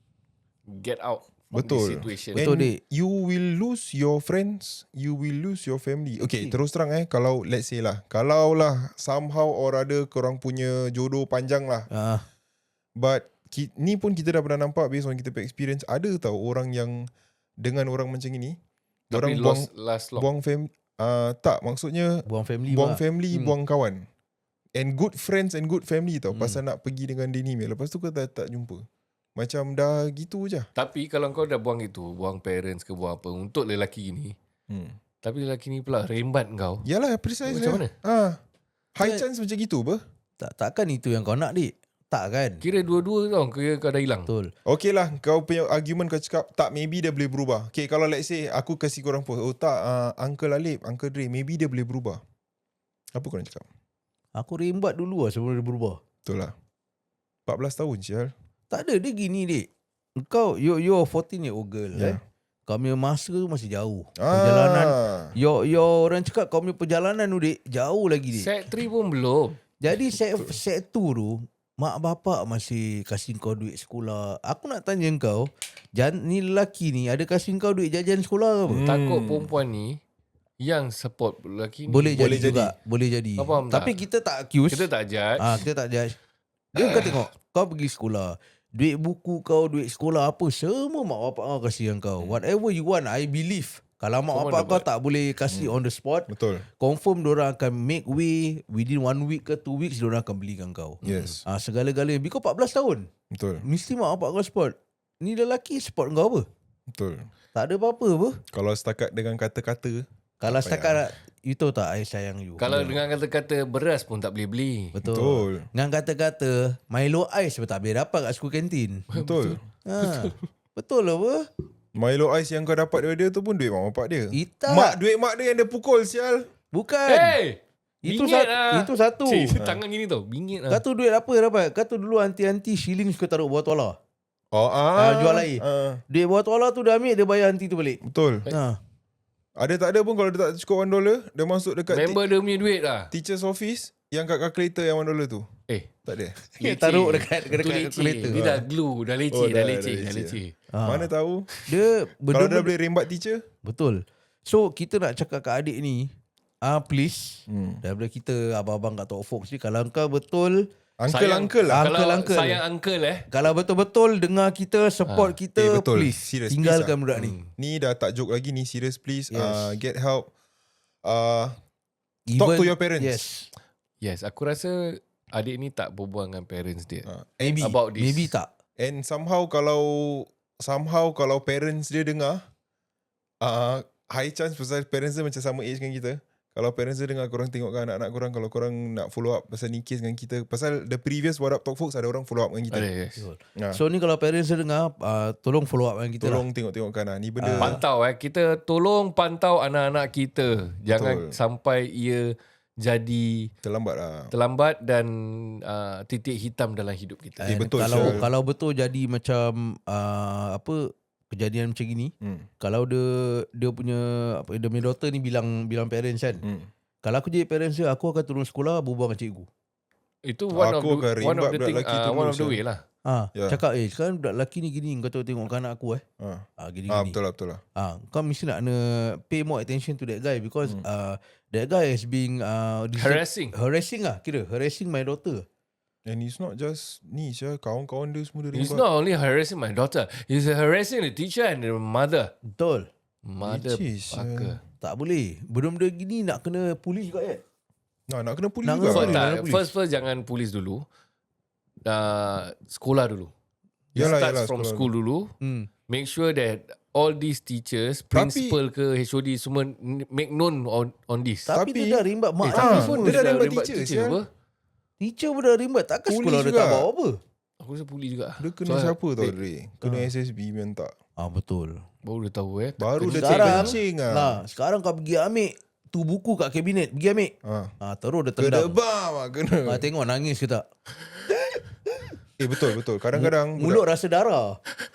Get out Betul. situation. Betul, And Dik. You will lose your friends You will lose your family Okay terus terang eh Kalau let's say lah Kalau lah Somehow or other Korang punya jodoh panjang lah Ah, But ki, Ni pun kita dah pernah nampak Based on kita punya experience Ada tau orang yang Dengan orang macam ini Tapi Orang buang last lock. Buang fam uh, Tak maksudnya buang family Buang lah. family Hmm. Buang kawan And good friends and good family tau Hmm. Pasal nak pergi dengan dia ni Lepas tu kau tak, tak jumpa Macam dah gitu je Tapi kalau kau dah buang itu, buang parents ke buang apa untuk lelaki ni. hmm. Tapi lelaki ni pula rembat kau. Yalah precisely Macam mana? ah. High chance macam gitu apa Tak, takkan itu yang kau nak, Dik? Tak kan? Kira dua-dua tau kira kau dah hilang. Betul. Okay lah Kau punya argument kau cakap Tak maybe dia boleh berubah Okay kalau let's say Aku kasih korang post Oh tak uh, Uncle Alip Uncle Dre Maybe dia boleh berubah Apa korang cakap Aku rembat dulu lah sebelum dia berubah. Betul lah 14 tahun sial Tak ada, dia gini, Dik. Kau, you, you're 14 year old girl. Ya. Eh? Kau punya masa tu masih jauh. Perjalanan. ah. Your, your orang cakap kau punya perjalanan tu, Dik. Jauh lagi, Dik. Set 3 pun belum. Jadi set, set 2 tu, mak bapak masih kasih kau duit sekolah. Aku nak tanya kau, jan, ni lelaki ni ada kasih kau duit jajan sekolah ke apa? Hmm. Takut perempuan ni yang support lelaki ni. Boleh, Boleh jadi, juga. Boleh jadi. Kau faham tak? Tapi kita tak accuse. Kita tak judge. Ah, kita tak judge. Dia kau tengok, kau pergi sekolah. Duit buku kau, duit sekolah apa, semua mak bapak kau kasih kau. Whatever you want, I believe. Kalau mak bapak kau tak boleh kasih on the spot, Betul confirm orang akan make way within one week ke two weeks orang akan belikan kau. Yes Ah, segala-galanya. Because 14 tahun. Betul Mesti mak bapak kau support. Ni lelaki support kau apa? Betul Tak ada apa-apa apa. Kalau setakat dengan kata-kata Kalau Tak setakat you tahu tak I sayang you. Kalau dengan kata-kata beras pun tak boleh beli. Betul. Betul Dengan kata-kata Milo Ice pun tak boleh dapat kat school canteen. Betul Ha. Betul lah apa? Milo Ice yang kau dapat daripada dia tu pun duit mak bapak dia Ita. Mak duit mak dia yang dia pukul sial Bukan. Hey! itu, bingit sa- lah. itu satu. Cik, tangan gini tau. Bingit lah. Kau tu duit apa dapat? Kau tu dulu anti-anti shilling suka taruh bawah tola. Oh Ah, jual air. ah, Duit bawah tola tu dia ambil, dia bayar anti tu balik. Betul Ha. Ada tak ada pun Kalau dia tak cukup 1 dollar Dia masuk dekat ti- Member dia punya duit lah. Teacher's office Yang kat calculator yang 1 dollar tu Eh, Tak ada Dia leceh. taruh dekat- dekat leceh. calculator. Dia dah glue, dah leceh, Oh, dah dah- leceh, dah dah leceh. leceh. Ha. Mana tahu Dia Kalau benda dia boleh rembat teacher Betul. So kita nak cakap kat adik ni, ah please hmm. daripada kita abang-abang kat Talk Fox ni kalau kau betul Uncle-uncle lah Uncle, Kalau uncle. sayang uncle eh. kalau betul-betul dengar kita support kita Eh, betul. please Serious, tinggalkan please budak ni. Ni dah tak joke lagi ni Serious please Yes. uh, Get help uh, Talk to your parents. Yes. Yes, aku rasa adik ni tak berbual dengan parents dia. uh, Maybe. About this. Maybe tak. And somehow kalau Somehow kalau parents dia dengar uh, High chance pasal parents dia macam sama age dengan kita Kalau parents dia dengar Korang tengokkan anak-anak korang Kalau korang nak follow up Pasal ni case dengan kita Pasal the previous What Up Talk Folks Ada orang follow up dengan kita Ada, yes. Betul. Ah. So ni kalau parents dia dengar, uh, tolong follow up dengan kita lah. Tolong tengok-tengokkan lah Ni benda Pantau eh. Kita tolong pantau anak-anak kita. Jangan Betul. sampai ia jadi Terlambat lah terlambat dan uh, titik hitam dalam hidup kita. Eh, betul, Kalau Syal. kalau betul jadi macam uh, apa kejadian macam gini, hmm. kalau dia dia punya apa dia punya daughter ni bilang bilang parents kan. Hmm. Kalau aku jadi parents dia, aku akan turun sekolah berbual dengan cikgu. Itu one of Aku the, akan one of the thing, uh, tu one of the way lah. Ah, Ya. cakap eh sekarang budak lelaki ni gini kau tahu tengok anak aku eh. Ah, Ah gini ah gini. betul lah betul lah. Ah, kau mesti nak kena pay more attention to that guy because Hmm. uh, that guy is being uh, Harassing. harassing lah kira harassing my daughter. And it's not just ni Syah, kawan-kawan dia semua dia He's rimbat. not only harassing my daughter. He's harassing the teacher and the mother. Betul. Mother is, uh, fucker. Tak boleh. Benda-benda gini nak kena polis juga ya. Nah, nak kena polis Nak juga. Boleh, tak, polis? first, first jangan polis dulu. Uh, sekolah dulu. It Yalah, starts yalah, from school dulu. Hmm. Make sure that all these teachers, principal ke HOD semua make known on on this. Tapi, Tapi- dia dah rimbat mak Eh, dia tapi semua. pun dia dah dah rimbat rimbat teacher, teacher sial. apa? Teacher pun dah rimbat. Takkan Polis sekolah dia juga. tak bawa apa? Aku rasa polis juga. Dia kena So, siapa tau eh, Dre? Kena Ah. SSB memang tak. Ah betul. Baru dia tahu eh. Baru dia Sekarang, kencing ah. Nah, sekarang kau pergi ambil tu buku kat kabinet. Pergi ambil. Ah. Ah, terus dia tendang. Kedebam ah kena. Ah, tengok nangis ke tak? Eh betul betul. Kadang-kadang Mulut budak, rasa darah.